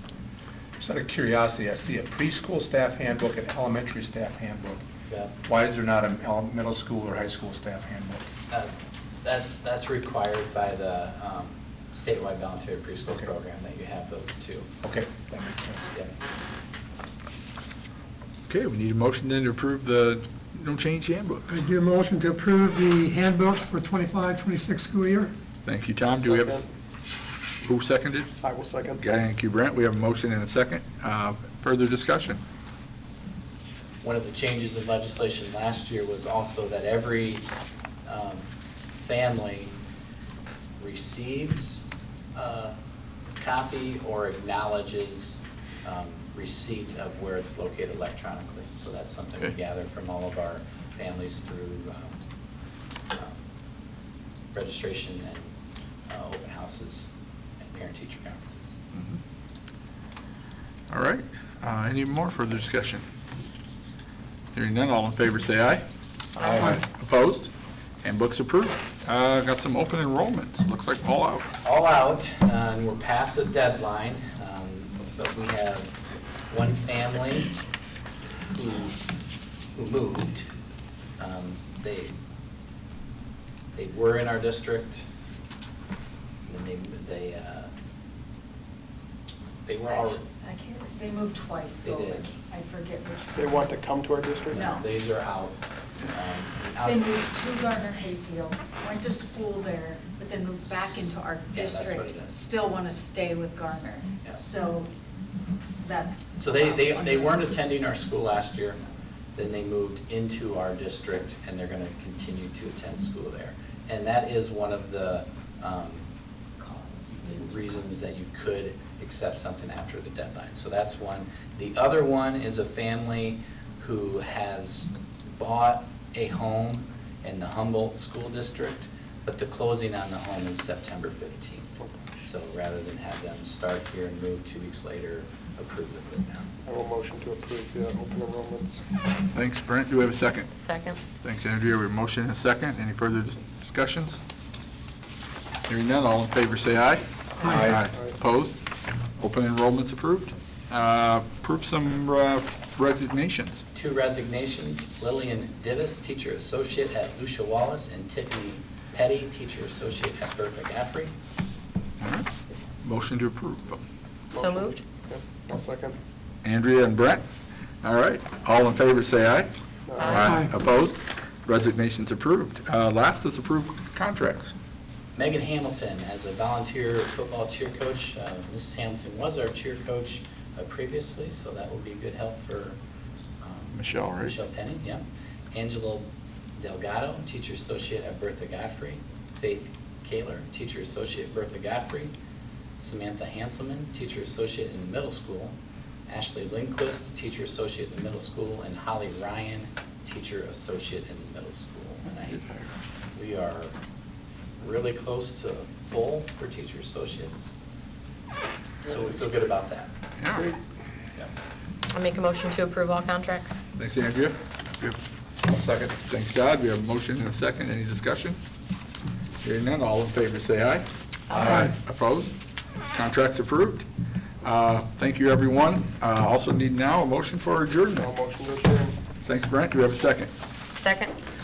Just out of curiosity, I see a preschool staff handbook and elementary staff handbook. Yeah. Why is there not a el- middle school or high school staff handbook? Uh, That, that's required by the um, statewide voluntary preschool Okay. program, that you have those two. Okay, that makes sense. Yeah. Okay, we need a motion then to approve the no change handbook. I do a motion to approve the handbooks for 25, 26 school year. Thank you, Tom. Do we have, a- Second. who seconded? I will second. Okay, Thank you, Brent. We have a motion and a second. Uh, Further discussion? One of the changes in legislation last year was also that every um, family receives uh, a copy or acknowledges um, receipt of where it's located electronically. So that's something we Okay. gather from all of our families through um, um, registration and uh, open houses and parent-teacher conferences. Mm-hmm. All right, Uh, any more further discussion? Hearing none, all in favor, say aye. Aye. Opposed? Handbook's approved. Uh, Got some open enrollments, looks like all out. all out, uh, and we're past the deadline, um, but we have one family who, who moved. Um, They, they were in our district, and then they, they, uh, they were already. I can't, they moved twice, so They I did. can't- I forget which. They want to come to our district? No. These are out. um, out- They moved to Gardner Hayfield, went to school there, but then moved back into our Yeah, that's what it district. is. Still want to stay with Gardner, Yeah. so that's. So they, they, about they weren't 100. attending our school last year, then they moved into our district, and they're gonna continue to attend school there. And that is one of the, um, reasons that you could accept something after the deadline. So that's one. The other one is a family who has bought a home in the Humboldt School District, but the closing on the home is September fifteenth. So rather than have them start here and move two weeks later, approve it right now. I will motion to approve the open enrollments. Thanks, Brent. Do we have a second? Second. Thanks, Andrea. We have a motion and a second. Any further dis- discussions? Hearing none, all in favor, say aye. Aye. Opposed? Open enrollment's approved. Uh, Approve some uh, resignations. Two resignations, Lillian Divis, teacher associate at Lucia Wallace, and Tiffany Petty, teacher associate at Burt McCaffrey. All right. Motion to approve. So Motion. moved. Yep, I'll second. Andrea and Brent. All right. All in favor, say aye. Aye. Aye. Opposed? Resignations approved. Uh, Last is approved contracts. Megan Hamilton as a volunteer football cheer coach. Uh, Mrs. Hamilton was our cheer coach uh, previously, so that will be good help for. um, Michelle, right? Michelle Penning, yeah. Angela Delgado, teacher associate at Bertha Godfrey. Faith Kaler, teacher associate at Bertha Godfrey. Samantha Hanselman, teacher associate in the middle school. Ashley Lindquist, teacher associate in the middle school. And Holly Ryan, teacher associate in the middle school. And I, we are really close to full for teacher associates. So we feel good about that. Yeah. Great. Yeah. I make a motion to approve all contracts. Thanks, Andrea. We have I'll second. Thanks, Todd. We have a motion and a second. Any discussion? Hearing none, all in favor, say aye. Aye. Opposed? Contracts approved. Uh, Thank you, everyone. Uh, Also need now a motion for I'll adjournment. motion to adjourn. Thanks, Brent. Do we have a second? Second.